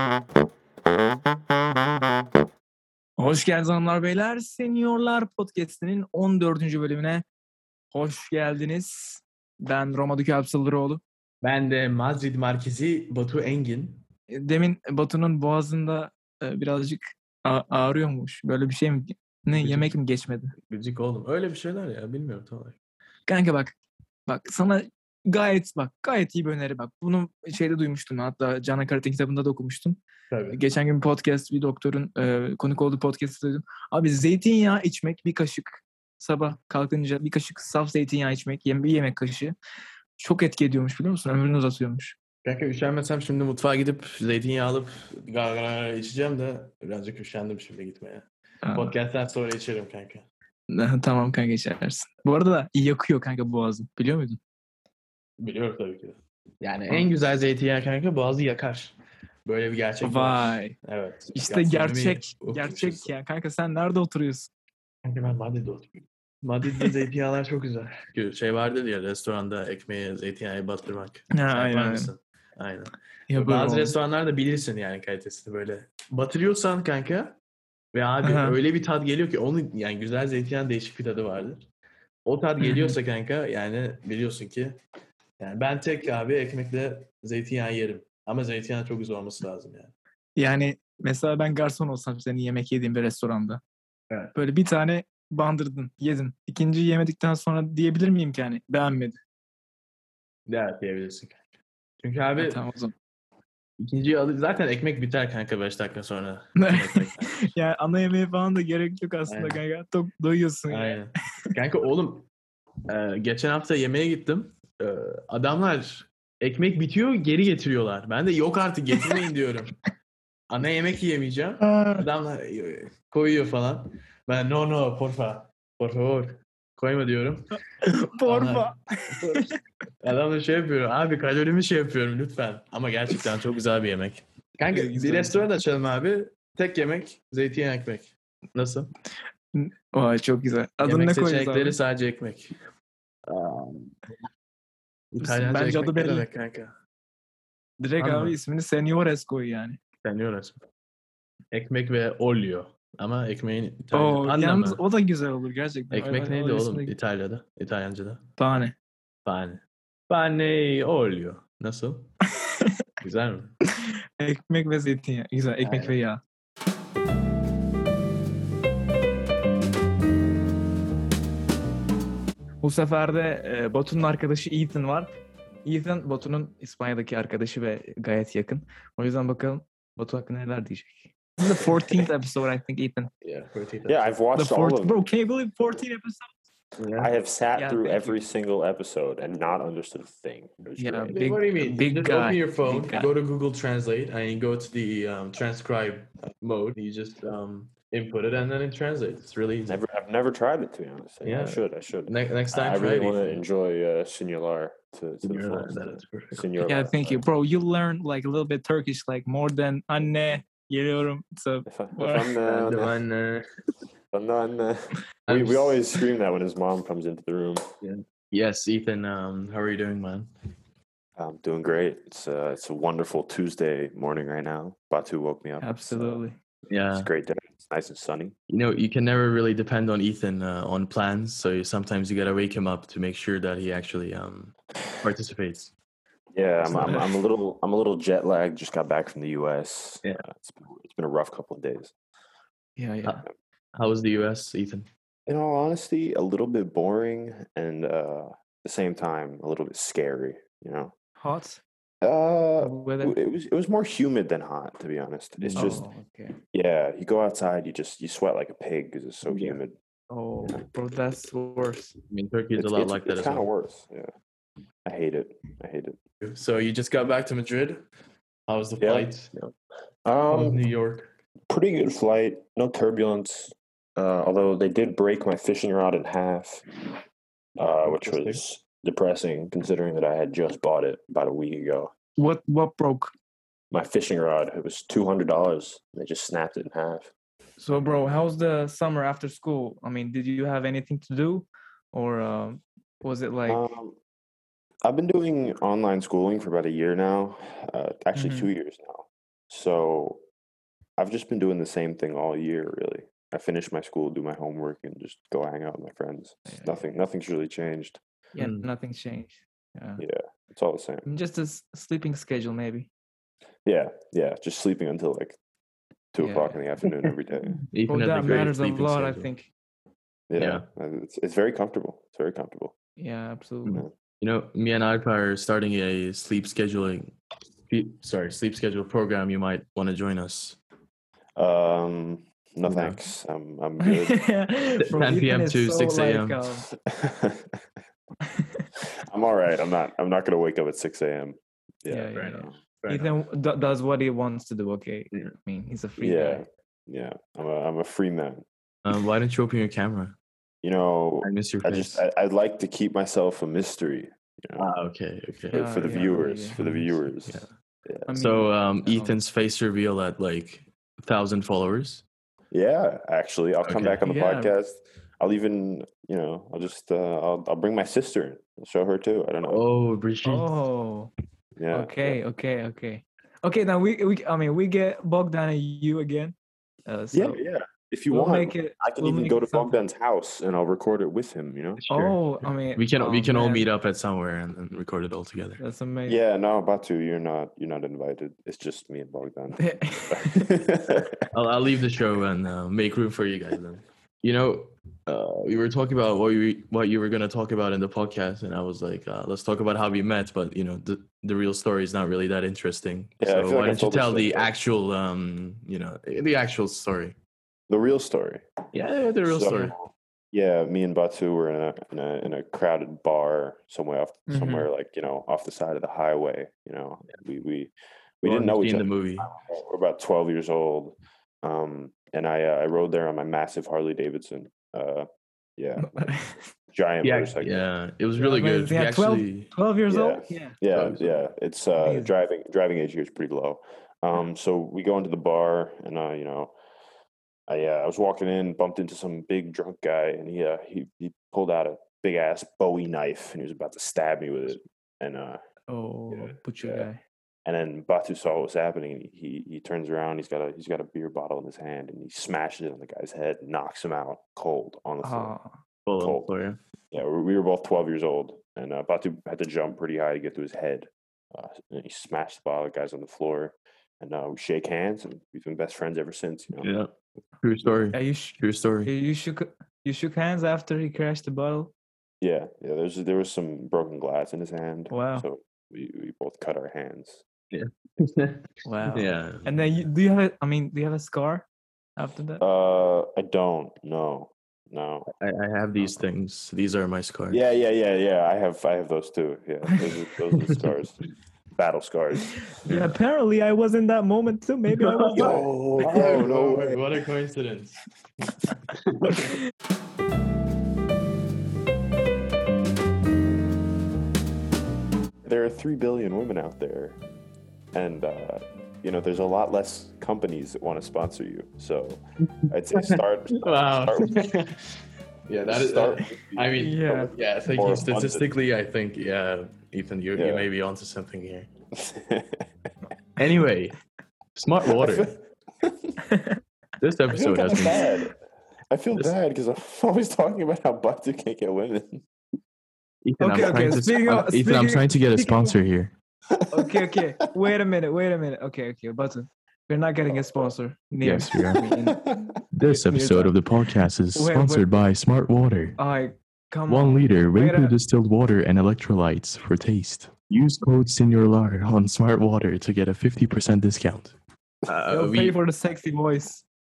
Hoş geldiniz hanımlar beyler. Seniorlar Podcast'inin 14. bölümüne hoş geldiniz. Ben Roma Dükü Alpsalıroğlu. Ben de Madrid merkezi Batu Engin. Demin Batu'nun boğazında e, birazcık a- ağrıyormuş. Böyle bir şey mi? Ne Gıcık. yemek mi geçmedi? Gıcık oğlum. Öyle bir şeyler ya bilmiyorum tam olarak. Kanka bak. Bak sana gayet bak gayet iyi bir öneri bak. Bunu şeyde duymuştum hatta Cana Karat'ın kitabında da okumuştum. Tabii. Geçen gün podcast bir doktorun e, konuk olduğu podcast'ı duydum. Abi zeytinyağı içmek bir kaşık sabah kalkınca bir kaşık saf zeytinyağı içmek yem- bir yemek kaşığı çok etki ediyormuş biliyor musun? Ömrünü uzatıyormuş. Kanka üşenmesem şimdi mutfağa gidip zeytinyağı alıp gargara içeceğim de birazcık üşendim şimdi gitmeye. Aa, Podcast'ten sonra içerim kanka. tamam kanka geçersin. Bu arada da yakıyor kanka boğazı. Biliyor muydun? Biliyorum tabii ki de. Yani Hı. en güzel zeytinyağı kanka boğazı yakar. Böyle bir gerçek var. Vay. Evet. İşte Gastronomi gerçek. okumuşuz. Gerçek ya. Kanka sen nerede oturuyorsun? Kanka ben Madrid'de oturuyorum. Madrid'de zeytinyağlar çok güzel. Şey vardır ya restoranda ekmeğe zeytinyağı batırmak. Ha, Sen aynen, yapar aynen. mısın? Aynen. Ya böyle Bazı oldu. restoranlarda bilirsin yani kalitesini böyle. Batırıyorsan kanka ve abi Aha. öyle bir tat geliyor ki onun yani güzel zeytinyağın değişik bir tadı vardır. O tat hı. geliyorsa kanka yani biliyorsun ki yani ben tek abi ekmekle zeytinyağı yerim. Ama zeytinyağı çok güzel olması lazım yani. Yani mesela ben garson olsam senin yemek yediğin bir restoranda. Evet. Böyle bir tane bandırdın, yedin. İkinciyi yemedikten sonra diyebilir miyim ki hani beğenmedi? Evet diyebilirsin kanka. Çünkü abi Ha, E, tamam o zaman. ikinciyi alı- zaten ekmek biter kanka 5 dakika sonra. yani ana yemeğe falan da gerek yok aslında kanka. Tok doyuyorsun. yani. Aynen. Kanka oğlum e, geçen hafta yemeğe gittim. E, adamlar ekmek bitiyor geri getiriyorlar. Ben de yok artık getirmeyin diyorum. Ana yemek yemeyeceğim. Aa, Adamlar e, koyuyor falan. Ben no no porfa. Por favor. Koyma diyorum. Porfa. Adam da şey yapıyor. Abi kalorimi şey yapıyorum lütfen. Ama gerçekten çok güzel bir yemek. Kanka Evet, bir güzel. restoran açalım abi. Tek yemek zeytinyağı ekmek. Nasıl? Vay çok güzel. Adını Yemek ne koyacağız seçenekleri abi? sadece ekmek. İtalyanca Bence ekmek adı ne belli. demek kanka? Direkt Anladım. abi ismini Seniores koy yani. Deniyoruz. Ekmek ve olio. Ama ekmeğin İtalyan Oo, anlamı. yalnız o da güzel olur gerçekten. Ekmek Ay, ay, neydi ay, oğlum ismi de- İtalya'da? İtalyanca'da. Tane. Pane. Pane olio. Nasıl? Güzel mi? Ekmek ve zeytinyağı. Güzel. Ekmek Aynen. ve yağ. Bu sefer de e, Batu'nun arkadaşı Ethan var. Ethan Batu'nun İspanya'daki arkadaşı ve gayet yakın. O yüzden bakalım Batu hakkında neler diyecek. This is the 14th episode I think Ethan. Yeah, pretty Yeah, I've The watched all 14 of Bro them. can you believe 14 episode? I have sat Yeah, through thank you. every single episode and not understood a thing. It was Yeah, great. big- what do you mean? big just guy, open your phone, big guy. go to Google Translate, and you go to the um, transcribe mode. You just um, input it, and then it translates. It's really easy. Never, I've never tried it to be honest. I Yeah. should. I should. Ne- next I time, I try really it. want to enjoy uh, Senior to, to the You're right, fullest. uh, that is perfect. Senior Yeah thank you bro. You learn like a little bit Turkish like more than anne geliyorum. So If, I, if Well, I'm, uh, And if then, uh, I'm not in the- I'm we, we s- always scream that when his mom comes into the room. Yes, Ethan. Um, how are you doing, man? I'm Um, doing great. It's uh, it's a wonderful Tuesday morning right now. Batu woke me up. It's, uh, absolutely. Yeah, It's a great day. It's nice and sunny. you know you can never really depend on Ethan uh, on plans, so you, sometimes you gotta wake him up to make sure that he actually um participates. Yeah, It's I'm, not I'm, bad. I'm a little I'm a little jet lagged. Just got back from the U.S. Yeah. Uh, it's been, it's been a rough couple of days. Yeah yeah. How was the U.S., Ethan? In all honesty, a little bit boring and uh, at the same time a little bit scary. You know, Hot uh, weather. it was it was more humid than hot. To be honest, it's just Oh, okay. yeah. You go outside, you just you sweat like a pig because it's so Yeah. humid. Oh, bro, that's worse. I mean, Turkey is a it's, lot it's, like that as kind of well. worse. Yeah, I hate it. I hate it. So you just got back to Madrid. How was the Yeah. flight? How was Um, New York. pretty good flight, no turbulence. Uh, although they did break my fishing rod in half, uh, which Interesting. was depressing considering that I had just bought it about a week ago. What what broke? My fishing rod, it was two hundred dollars. They just snapped it in half. So, bro, how's the summer after school? I mean, did you have anything to do, or um, was it like? Uh, Um, I've been doing online schooling for about a year now, uh, actually Mhm. two years now. So I've just been doing the same thing all year, really. I finish my school, do my homework, and just go hang out with my friends. It's Yeah. Nothing, nothing's really changed. yeah, Hmm. nothing changed. Yeah. It's all the same. I mean, Just a s- sleeping schedule, maybe. Yeah, yeah. Just sleeping until like two Yeah, o'clock in the afternoon every day. Ethan Well, has a that great matters a sleeping lot, I schedule. think. Yeah, uh, it's it's very comfortable. It's very comfortable. Yeah, absolutely. You know, me and Alper are starting a sleep scheduling, sleep- sorry, sleep schedule program. You might want to join us. Um, no Yeah. thanks. I'm I'm good. Bro, 10 Ethan PM is to so, 6 like, AM. um, I'm all right. I'm not. I'm not gonna wake up at six a.m. Yeah, Yeah, fair yeah. enough. Ethan d- does what he wants to do. Okay, Yeah. I mean, he's a free yeah, guy. yeah. I'm a I'm a free man. Um, why don't you open your camera? You know, I miss your I face. just I, I'd like to keep myself a mystery. You know, ah, okay, for, okay. for yeah, the yeah, viewers, yeah. for the viewers. Yeah. I mean, So, um, you know. Ethan's face reveal at like thousand followers. Yeah, actually, I'll come Okay. back on the Yeah. podcast. I'll even, you know, I'll just, uh, I'll, I'll bring my sister. in. I'll show her too. I don't know. Oh, Brigitte. oh, yeah. okay, okay, okay, okay. Now we, we, I mean, we get Bogdan and you again. Uh, Yeah, so yeah. If you we'll want, make it. I can we'll even make go it to something. Bogdan's house and I'll record it with him. You know. Sure. Oh, I mean, we can oh, we can all man, meet up at somewhere and, and record it all together. That's amazing. Yeah. No, Batu, you're not, you're not invited. It's just me and Bogdan. I'll, I'll leave the show and uh, make room for you guys. Then. You know, uh, we were talking about what you what you were gonna talk about in the podcast, and I was like, uh, let's talk about how we met. But you know, the the real story is not really that interesting. Yeah, I so feel why like I don't you told this tell the story. actual, um, you know, the actual story? the real story. Yeah, the real So, story. Yeah, me and Batu were in a in a, in a crowded bar somewhere off Mm-hmm. Mhm. somewhere like you know off the side of the highway. You know, we we we Well, didn't know you've each seen other. the movie. We're about twelve years old, um, and I uh, I rode there on my massive Harley Davidson. Uh, yeah, giant Yeah, motorcycle. yeah, it was Yeah, really but good. yeah, we 12 actually, Twelve years Yeah. old. Yeah. yeah, Probably so. yeah. It's uh, Amazing. driving driving age here is pretty low. Um, so we go into the bar, and uh, you know, I uh, I was walking in, bumped into some big drunk guy, and he uh, he he pulled out a big ass Bowie knife, and he was about to stab me with it, and uh, Oh, butcher yeah. guy. and then Batu saw what was happening. And he he turns around. He's got a he's got a beer bottle in his hand, and he smashes it on the guy's head, knocks him out cold on the floor. Ah, well, Cold. sorry. Yeah, we we were both twelve years old, and uh, Batu had to jump pretty high to get to his head. Uh, and he smashed the bottle. The guy's on the floor, and uh, we shake hands, and we've been best friends ever since. You know? yeah, true story. yeah, you, sh- True story. you shook you shook hands after he crashed the bottle. Yeah, yeah. There's there was some broken glass in his hand. Wow. So we, we both cut our hands. Wow. yeah. And then you, do you have? A, I mean, do you have a scar after that? Uh, I don't. No, no. I, I have these things. These are my scars. Yeah, yeah, yeah, yeah. I have I have those too. Yeah, those are, those are the scars. Battle scars. yeah. Apparently, I was in that moment too. Maybe I was. not. Yo, yo, no way. Oh, What a coincidence. There are three billion women out there, and uh, you know there's a lot less companies that want to sponsor you. So I'd say start. Wow. Start with- yeah, that is. start that- with I you. mean, yeah, Yeah. yeah. Thank Or you. a bunch of- Statistically, I think, yeah, Ethan, you you Yeah. may be onto something here. Anyway, smart water. this I feel episode kind has of been. bad. I feel This- bad because I'm always talking about how Batu can't get women. Ethan, Okay, I'm trying okay, to, speaking I'm- of- Ethan, I'm speaking- trying to get a speaking of- sponsor here. okay, okay. Wait a minute. Wait a minute. Okay, okay. Button. We're not getting a sponsor. Near. Yes, we are. I mean, This Near episode time. of the podcast is Wait, wait. sponsored by Smart Water. all right. Come on. One liter Wait vapor a- distilled water and electrolytes for taste. Use code SeniorLar on Smart Water to get a 50% discount. Uh, They'll pay for the sexy voice. Uh,